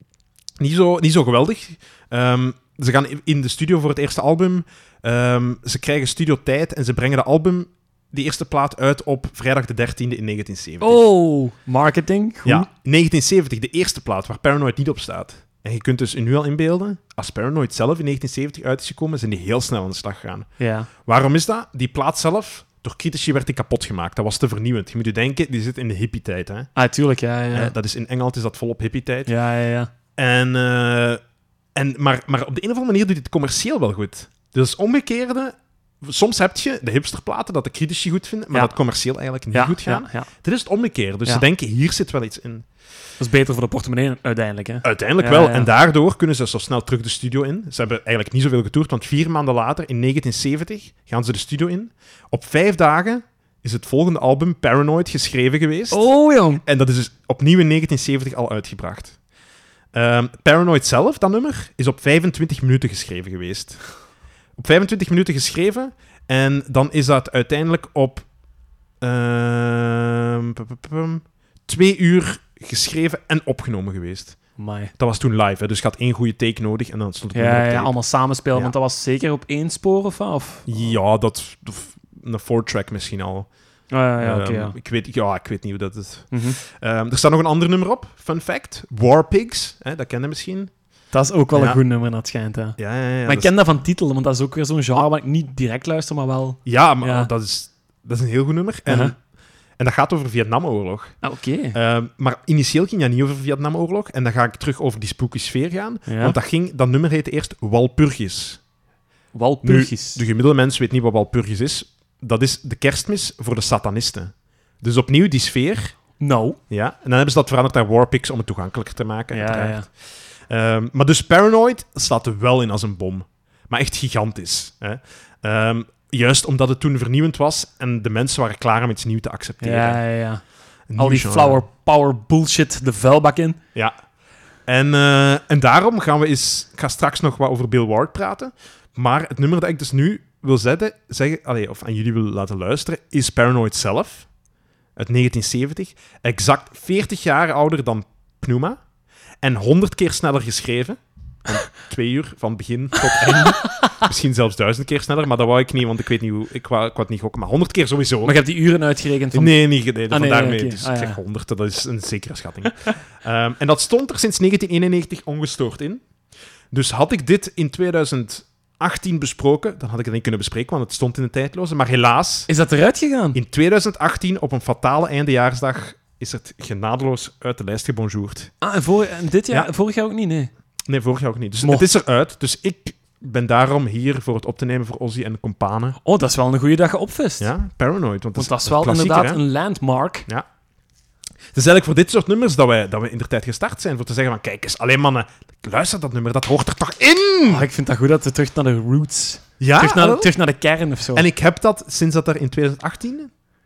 niet zo, niet zo geweldig. Ehm, ze gaan in de studio voor het eerste album. Ehm, ze krijgen studiotijd en ze brengen de album, die eerste plaat, uit op vrijdag de 13e in 1970. Oh, marketing. Goed. Ja, 1970, de eerste plaat waar Paranoid niet op staat. En je kunt dus nu al inbeelden, als Paranoid zelf in 1970 uit is gekomen, zijn die heel snel aan de slag gegaan. Ja. Waarom is dat? Die plaat zelf, door critici werd die kapot gemaakt. Dat was te vernieuwend. Je moet je denken, die zit in de hippie-tijd. Hè? Ah, tuurlijk, ja. Ja, Eh, dat is, in Engeland is dat volop hippie-tijd. ja, ja. ja. En, eh, en, maar, maar op de een of andere manier doet het commercieel wel goed. Dus het omgekeerde, soms heb je de hipsterplaten dat de critici goed vinden, maar Ja. dat commercieel eigenlijk niet ja, goed gaan. ja, ja. Dit is het omgekeerde. Dus Ja. ze denken, hier zit wel iets in. Dat is beter voor de portemonnee uiteindelijk, hè? Uiteindelijk Ja, wel. ja. En daardoor kunnen ze zo snel terug de studio in. Ze hebben eigenlijk niet zoveel getoerd, want vier maanden later, in 1970, gaan ze de studio in. Op vijf dagen is het volgende album, Paranoid, geschreven geweest. Oh, jong. En dat is dus opnieuw in 1970 al uitgebracht. Ehm, Paranoid zelf, dat nummer, is op 25 minuten geschreven geweest. Op 25 minuten geschreven. En dan is dat uiteindelijk op ehm, pu- pu- pu- pu- twee uur geschreven en opgenomen geweest. Amai. Dat was toen live, hè, dus je had één goede take nodig en dan stond het Ja, nummer op ja, tape. allemaal samenspelen, Ja. want dat was zeker op één spoor of wat? Of... Ja, dat... of Een four-track misschien al. Ah, ja, ja, oké, Ehm, ja. ik weet, ja, ik weet niet hoe dat is. Mhm. Ehm, er staat nog een ander nummer op, fun fact. War Pigs, hè, dat ken je misschien. Dat is ook wel Ja. een goed nummer, dat schijnt, hè? Ja, ja, ja. maar ik dat ken dat van titel, want dat is ook weer zo'n genre waar ik niet direct luister, maar wel... is- ja, maar Ja. Uh-huh. Dat, is, dat is een heel goed nummer. En, Aha. en dat gaat over de Vietnamoorlog. Ah, oké. Ehm, maar initieel ging dat niet over de Vietnamoorlog. En dan ga ik terug over die spooky sfeer gaan. Ja. Want dat, ging, dat nummer heette eerst Walpurgis. Walpurgis. De gemiddelde mens weet niet wat Walpurgis is. Dat is de kerstmis voor de satanisten. Dus opnieuw die sfeer. Nou. Ja. En dan hebben ze dat veranderd naar Warpix om het toegankelijker te maken. Ja, uiteraard. ja. Ehm, maar dus Paranoid staat er wel in als een bom. Maar echt gigantisch. Hè? Ehm, juist omdat het toen vernieuwend was en de mensen waren klaar om iets nieuws te accepteren. Ja, ja, ja. Een Al nieuw die genre. flower power bullshit de vuilbak in. Ja. En, eh, en daarom gaan we eens, ik ga straks nog wat over Bill Ward praten. Maar het nummer dat ik dus nu wil zetten, zeggen, allee, of aan jullie wil laten luisteren, is Paranoid zelf. Uit 1970. Exact 40 jaar ouder dan Pneuma. En 100 keer sneller geschreven. Van twee uur van begin tot einde. Misschien zelfs duizend keer sneller, maar dat wou ik niet, want ik weet niet hoe. Ik wou, ik wou het niet gokken, maar 100 keer sowieso. Maar je hebt die uren uitgerekend van... Nee, niet nee, Ah, nee, vandaar nee, mee. oké. Dus Ah, ik ja. zeg 100, dat is een zekere schatting. Ehm, en dat stond er sinds 1991 ongestoord in. Dus had ik dit in 2018 besproken, dan had ik het niet kunnen bespreken, want het stond in de tijdloze. Maar helaas, Is dat eruit gegaan? in 2018, op een fatale eindejaarsdag, is het genadeloos uit de lijst gebonjourd. Ah, en, vor- en dit jaar, Ja. vorig jaar ook niet, nee. Nee, vorig jaar ook niet. Dus Mo. het is eruit. Dus ik ben daarom hier voor het op te nemen voor Ozzy en Companen. Oh, dat is wel een goede dag opvist. Ja, Paranoid. Want dat Want is, dat is wel klassieker, inderdaad hè? een landmark. Het is eigenlijk voor dit soort nummers dat wij, dat we in de tijd gestart zijn. Voor te zeggen van, kijk eens, alleen mannen, luister dat nummer, dat hoort er toch in? Oh, ik vind dat goed dat we terug naar de roots. Ja, terug, naar de, wel. terug naar de kern of zo. Ah, En ik heb dat sinds dat er in 2018,